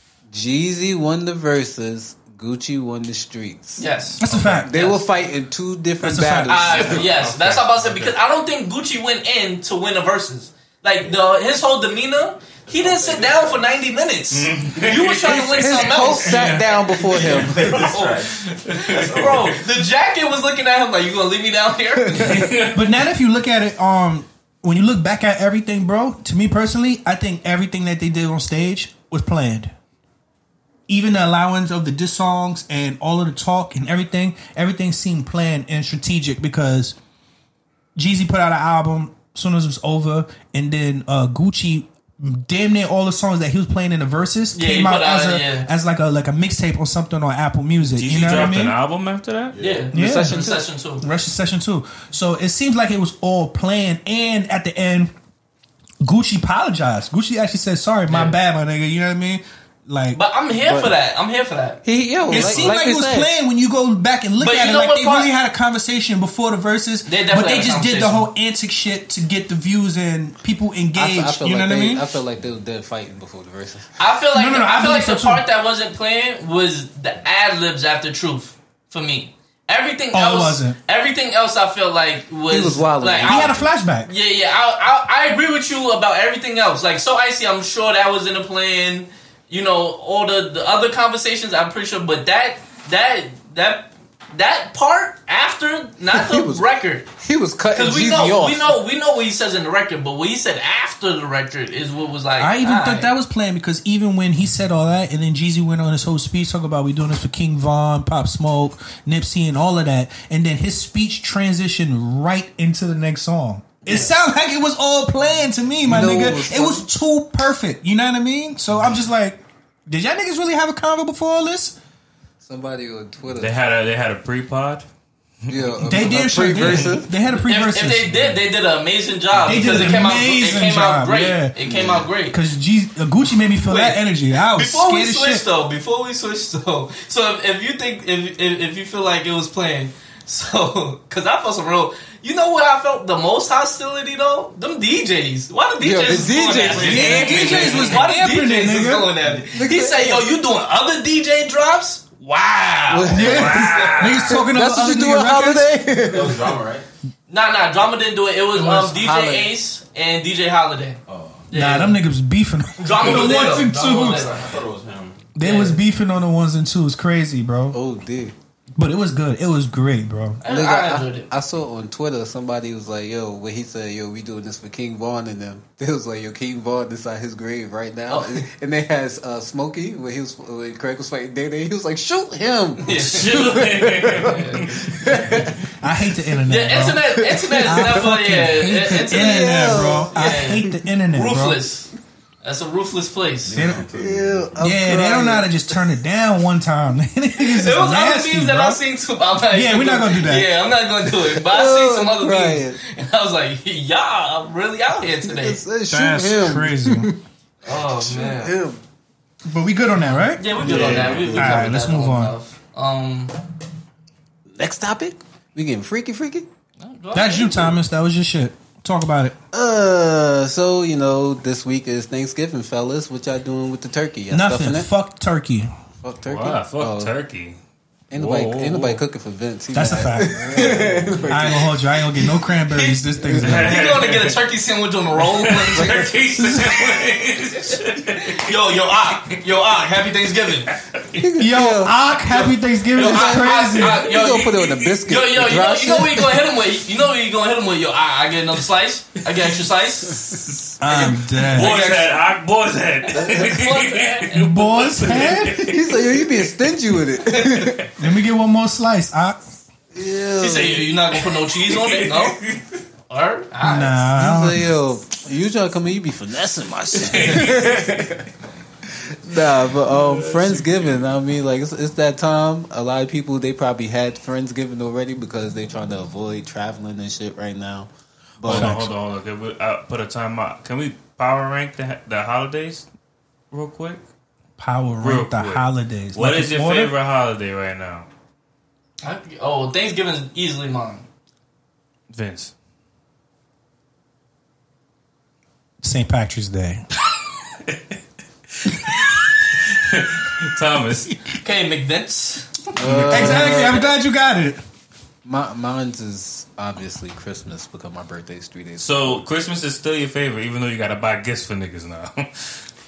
Jeezy won the verses. Gucci won the streets. Yes. That's a fact. They Yes. will fight in two different That's a fact. battles. I, yes. That's what I was saying because I don't think Gucci went in to win a versus. Like the his whole demeanor, he didn't sit down for ninety minutes. You were trying to win His something coach else. sat down before him. Bro, the jacket was looking at him like, "You gonna leave me down here?" But now, if you look at it, um, when you look back at everything, bro, to me personally, I think everything that they did on stage was planned. Even the allowance of the diss songs and all of the talk and everything, everything seemed planned and strategic because Jeezy put out an album soon as it was over, and then uh, Gucci. Damn near all the songs that he was playing in the verses Yeah, he came out put out- as a yeah. as like a like a mixtape or something on Apple Music. Did you you know what I drop mean? an album after that? yeah. Yeah. Session In two. Session two. Russian session two. So it seems like it was all planned. And at the end, Gucci apologized. Gucci actually said, "Sorry, my Yeah. bad, my nigga." You know what I mean? Like But I'm here for that. I'm here for that. He, yo, it like, seemed like like, we it was said, planned when you go back and look But at you it. know Like what they part- really had a conversation before the verses, They but definitely they had a just did the conversation. whole antic shit to get the views and people engaged. I, fe- I feel you know like what they, I mean? I feel like they were dead fighting before the verses. I feel like No, no, no, I, I feel like believe the so, too. part that wasn't playing was the ad libs after Truth for me. Everything Oh, it else, wasn't. everything else, I felt like was He was wilding. Like, He he I- had a flashback. yeah, yeah. I, I I agree with you about everything else. Like so icy, I'm sure that was in the plan. You know, all the the other conversations, I'm pretty sure. But that that that that part after, not He the was- record. He was cutting Because we Jeezy know, off. we know, we know what he says in the record, but what he said after the record is what was like. I even aight. thought that was planned because even when he said all that, and then Jeezy went on his whole speech talking about we doing this for King Von, Pop Smoke, Nipsey, and all of that, and then his speech transitioned right into the next song. It sounded like it was all planned to me, my No, nigga. it It was was, too perfect. You know what I mean? So I'm just like, did y'all niggas really have a convo before all this? Somebody on Twitter. They had a they had a pre pod. yeah, They did pre sure did. verses. They had a pre If, if they verses did, they did an amazing job. They did because an it came out, amazing it came job, Out great. yeah. It came out great. because uh, Gucci made me feel that Wait. energy. I was Before we scared as switch, shit. though, before we switch, though, so if, if you think, if, if if you feel like it was playing, so because I felt some real, you know what I felt the most hostility though? Them DJs. Why the DJs? Yeah, the was going DJs at me? was Yeah, DJs was Why the amping DJs it, was nigga. going at me? He at- said, "Yo, you doing other DJ drops? Wow." Yeah. niggas talking That's about what other you do nigga on records. holiday. That was drama, right? Nah, nah, drama didn't do it. It was, was um, DJ Holiday. Ace and DJ Holiday. Oh, Nah, them niggas beefing. Drama the was there. ones and Drama was twos. there. I thought it was him. They was beefing on the ones and twos. Crazy, bro. oh, dude. But it was good. It was great, bro. I, Nigga, I enjoyed it. I, saw on Twitter somebody was like, "Yo," when he said, "Yo, we doing this for King Vaughn and them," they was like, "Yo, King Vaughn inside his grave right now," Oh. and they had uh, Smokey when he was when Craig was fighting Day Day. He was like, "Shoot him!" I hate the internet. The bro. internet, internet is I never fucking yeah. hate it- the Internet internet, is bro. I Yeah. hate the internet, bro. ruthless. That's a ruthless place. They It don't- Ew, I'm yeah, they don't know how to just turn it down one time. Niggas is was other nasty, memes that bro. I've seen too. but I'm not Yeah, we're not gonna do that. Yeah, I'm not gonna do it. But I seen some Oh, other Brian. memes, and I was like, "Yeah, I'm really out here crying. today." It said, "Shoot That's him!" crazy. Oh man. Him. But we good on that, right? Yeah, we good on that. We, we Alright, covered let's that move long on. enough. Um, Next topic, we getting freaky, freaky. go That's ahead. you, Thomas. That was your shit. Talk about it. Uh, so you know, this week is Thanksgiving, fellas. What y'all doing with the turkey? Y'all Nothing. stuffing it? Fuck turkey. Fuck turkey. Wow, fuck Oh, turkey. Ain't nobody, Whoa, whoa, ain't nobody whoa. cooking for Vince. He That's a mad. fact. I ain't gonna hold you. I ain't gonna get no cranberries. This thing's bad. You gonna get a turkey sandwich on the roll? turkey sandwich. yo, yo, ah, yo, ah. Happy Thanksgiving. Yo, Ock, happy Thanksgiving. Yo, It's I- I- crazy. I- You gonna put it on a biscuit? ah, Yo, yo, you know, Dry you know shit? what you gonna hit him with? You know what you gonna hit him with? Yo, ah, I, I get another slice. I get extra slice. I'm dead. Boy's head. I, boy's head. Fuck Boy's head? He's like, yo, you being stingy with it. Let me get one more slice, Ock. Yeah. He say, yo, you not gonna put no cheese on it? No. All right. Nah. Nah. I He's don't- like, yo, you trying to come in, you be finessing my shit. nah, but um, Friendsgiving, I mean, like, it's, it's that time. A lot of people, they probably had Friendsgiving already because they trying to avoid traveling and shit right now. Hold on, But hold on, hold on. Can we uh, put a timeout? Can we power rank the the holidays real quick? Power Real rank the quick. holidays. What Like is in your order? favorite holiday right now, I, oh, Thanksgiving's easily mine. Vince? St. Patrick's Day. Thomas. Okay, McVince. exactly. I'm glad you got it. my, mine's is obviously Christmas because my birthday's three days. So Christmas is still your favorite, even though you gotta buy gifts for niggas now.